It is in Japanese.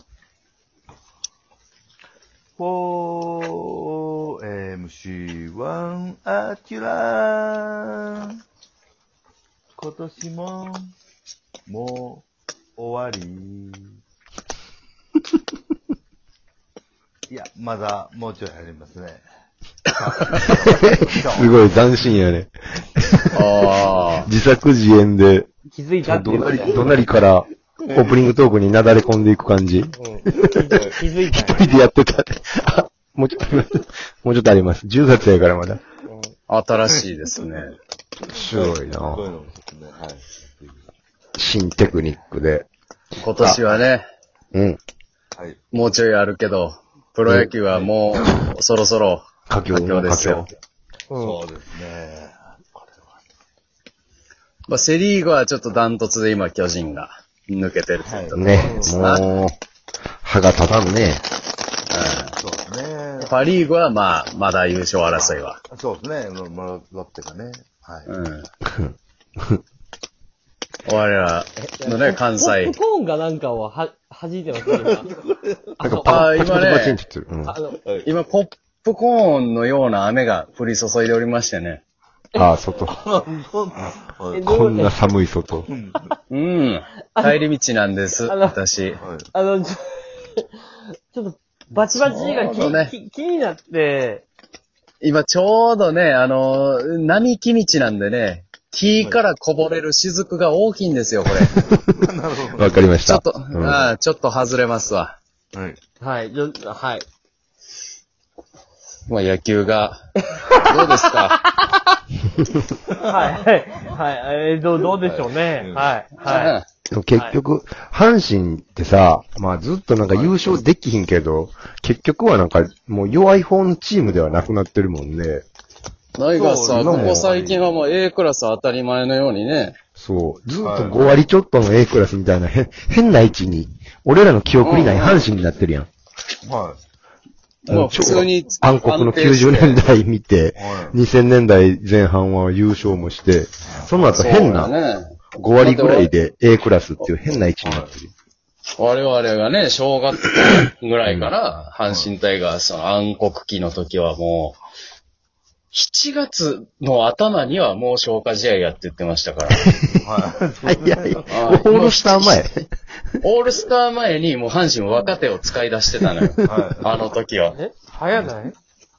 4MC1 アキュラ今年も、もう、終わり。 いや、まだ、もうちょいありますね。すごい斬新やね。あ自作自演で、気づいたってどいうなことりや、ね。どなりから、オープニングトークになだれ込んでいく感じ。うん気づ気づいたん一人でやってた。あもうちょっと、もうちょっとあります。10月やからまだ。やうんあ、新しいですね。すごいなそういうのもですね、はい。新テクニックで。今年はね、うん。はい。もうちょいあるけど、プロ野球はもう、そろそろ、佳境佳境ですよ。そうですね。これは。まあ、セリーグはちょっとダントツで今、巨人が抜けてるってことで、ね、もう、歯が立たんね。そうですうねん。パリーグはまあ、まだ優勝争いは。そうですね。まあロッテがね。はい。うん。我らのね、関西ポップ。コーンがなんかをは、弾いてますね、今。あなんかの、パあーパチパ今チねパチンって言ってる。うんあの、今、ポップコーンのような雨が降り注いでおりましてね。ああ、外。はえい。どうこんな寒い外。うん。帰り道なんです、あの私。はい。あの、ちょ、 ちょっと、バチバチがそうだね気,き、気になって、今ちょうどね、あのー、並木道なんでね、木からこぼれる雫が大きいんで すよ、これ。わかりましちょた。っと、うんああ、ちょっと外れますわ。はい。はい、ちょはい。まあ野球が、 どうですかはい、はい、はい、えーどう、どうでしょうね。はい、は。。でも結局、阪神ってさ、まあずっとなんか優勝できひんけど、結局はなんかもう弱い方のチームではなくなってるもんね。 タイガースそは、うこ今もこ最近はもう A クラス当たり前のようにね、そう。ずっと5割ちょっとの A クラスみたいな変、変な位置に、俺らの記憶にない阪神になってるやん。はもうあの普通に超暗黒の安定して90年代見ては、い2000年代前半は優勝もして、その後変そうなだね。 5割ぐらいで A クラスっていう変な位置になってる。我々がね、小学校ぐらいから、阪神タイガースの暗黒期の時はもう、7月の頭にはもう消化試合やって言ってましたから。い。は早い。オは いールスター前。オールスター前にもう阪神若手を使い出してたのよ。い。はあの時はいえ早ない